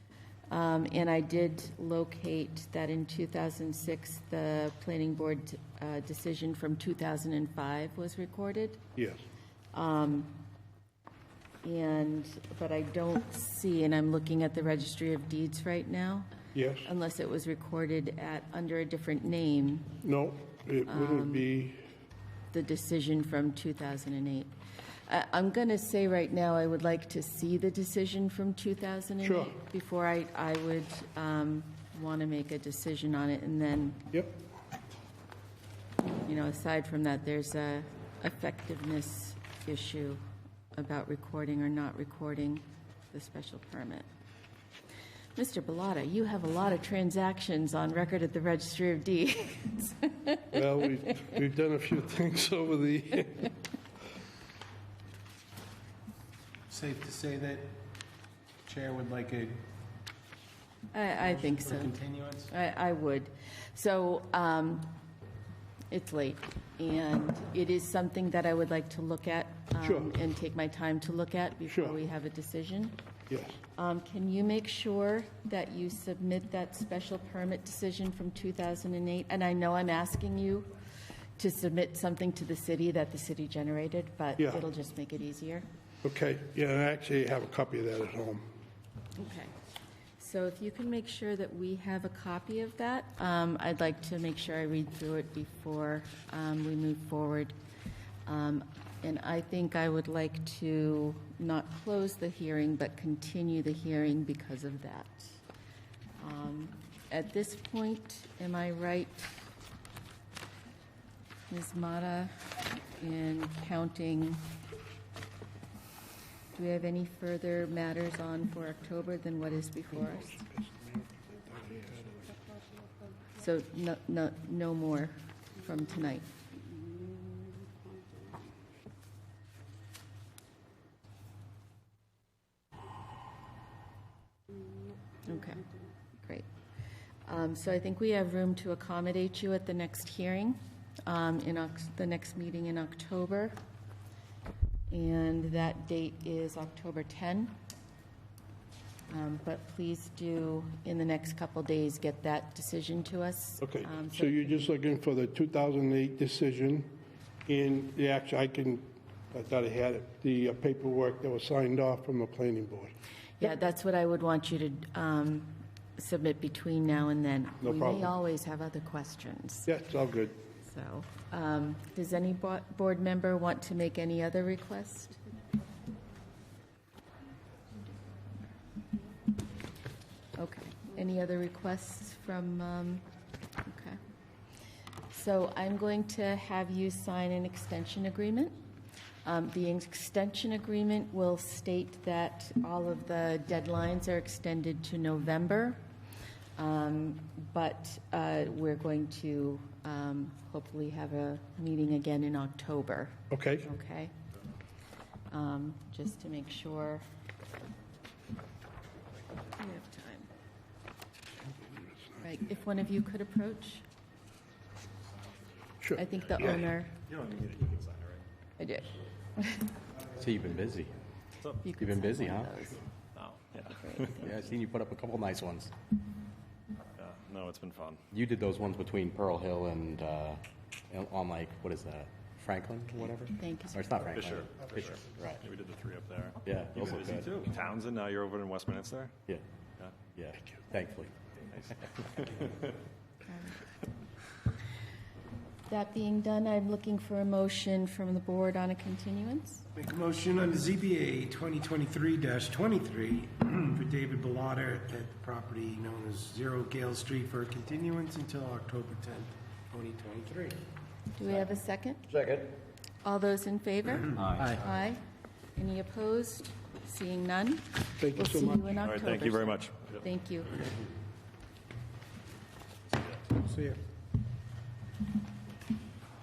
Um, And I did locate that in 2006, the planning board uh, decision from 2005 was recorded. Yes. And, but I don't see, and I'm looking at the Registry of Deeds right now, Yes. unless it was recorded at, under a different name, No, it wouldn't be, the decision from 2008. I- I'm going to say right now, I would like to see the decision from 2008. Sure. Before I, I would want to make a decision on it. And then, yep, you know, aside from that, there's a effectiveness issue about recording or not recording the special permit. Mr. Bellotta, you have a lot of transactions on record at the Registry of Deeds. well, we've, we've done a few things over the, Safe to say that Chair would like a I, I think for so. continuance? I, I would. So um, it's late, and it is something that I would like to look at um, Sure. and take my time to look at before Sure. we have a decision. yes, Um, Can you make sure that you submit that special permit decision from 2008? And I know I'm asking you to submit something to the city that the city generated, but Yeah. it'll just make it easier. okay. Yeah, I actually have a copy of that at home. Okay. So if you can make sure that we have a copy of that, um, I'd like to make sure I read through it before um, we move forward. Um, And I think I would like to not close the hearing, but continue the hearing because of that. Um, At this point, am I right, Ms. Mata, in counting do we have any further matters on for October than what is before us? So no, no, no more from tonight. Okay, great. Um, So I think we have room to accommodate you at the next hearing, um, in, Oc- the next meeting in October. And that date is October 10. Um, But please do, in the next couple days, get that decision to us. Okay, um, so you're just looking for the 2008 decision and the act, I can, I thought I had it, the uh, paperwork that was signed off from the planning board. Yeah, that's what I would want you to um, submit between now and then. No We problem. may always have other questions, Yeah, it's all good. so. um, Does any bo- board member want to make any other request? Okay, any other requests from, um, okay. So I'm going to have you sign an extension agreement. Um, The extension agreement will state that all of the deadlines are extended to November, Um, but uh, we're going to um, hopefully have a meeting again in October, Okay, okay? Um, Just to make sure we have time. Right, if one of you could approach. sure. I think the Yeah. owner. I did. So you've been busy. You've Oh, been busy, huh? Oh, yeah. Yeah, I've seen you put up a couple nice ones. yeah. No, it's been fun. You did those ones between Pearl Hill and uh, and on like what is that Franklin or whatever? Thank you, sir. Or it's not Franklin. Fisher. Fisher. Right. Yeah, we did the three up there. Yeah, You've those been look busy good. too. Townsend, now you're over in Westminster? Yeah. Yeah. Yeah. Thankfully. That being done, I'm looking for a motion from the board on a continuance. Make a motion on the ZBA 2023-23 for David Bellotter at the property known as Zero Gale Street for a continuance until October 10th, 2023. Do we have a second? Second. All those in favor? Aye. Aye. Any opposed? Seeing none? Thank you so We'll much. see you in All October. right, thank you very sir. much. Thank you. So, yeah.